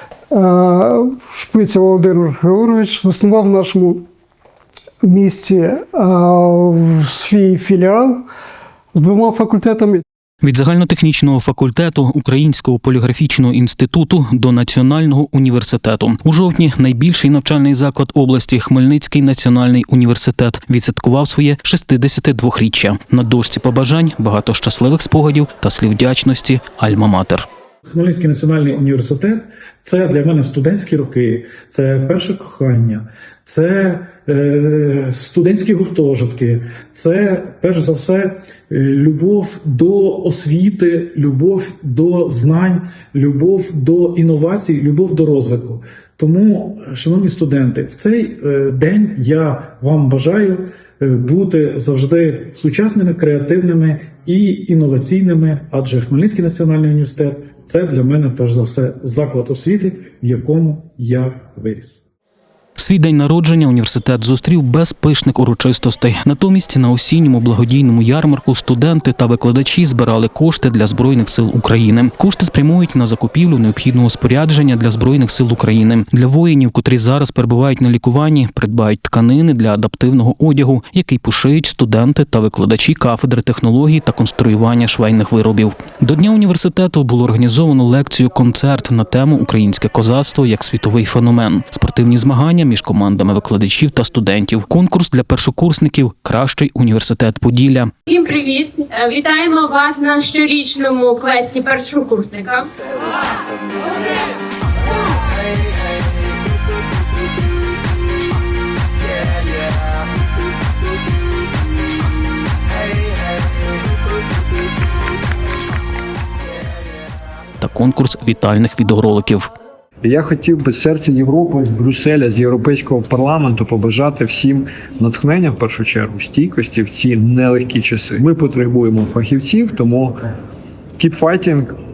е, Шпиця Володимир Григорович заснував в нашому місті е, свій філіал з двома факультетами. Від загальнотехнічного факультету Українського поліграфічного інституту до Національного університету у жовтні найбільший навчальний заклад області Хмельницький національний університет відсвяткував своє 62-річчя. На дошці побажань багато щасливих спогадів та слів вдячності Альма-Матер. Хмельницький національний університет це для мене студентські роки, це перше кохання, це е, студентські гуртожитки, це перш за все е, любов до освіти, любов до знань, любов до інновацій, любов до розвитку. Тому, шановні студенти, в цей е, день я вам бажаю е, бути завжди сучасними, креативними і інноваційними, адже Хмельницький національний університет це для мене перш за все заклад освіти, в якому я виріс. Свій день народження університет зустрів без пишних урочистостей. Натомість на осінньому благодійному ярмарку студенти та викладачі збирали кошти для збройних сил України. Кошти спрямують на закупівлю необхідного спорядження для збройних сил України для воїнів, котрі зараз перебувають на лікуванні, придбають тканини для адаптивного одягу, який пошиють студенти та викладачі кафедри технологій та конструювання швейних виробів. До дня університету було організовано лекцію концерт на тему Українське козацтво як світовий феномен, спортивні змагання між командами викладачів та студентів, конкурс для першокурсників Кращий університет Поділля. Всім привіт! Е, Вітаємо вас на щорічному квесті першокурсника. та конкурс вітальних відеороликів. Я хотів би з серця Європи, з Брюсселя, з європейського парламенту побажати всім натхнення в першу чергу, стійкості в ці нелегкі часи. Ми потребуємо фахівців, тому keep fighting,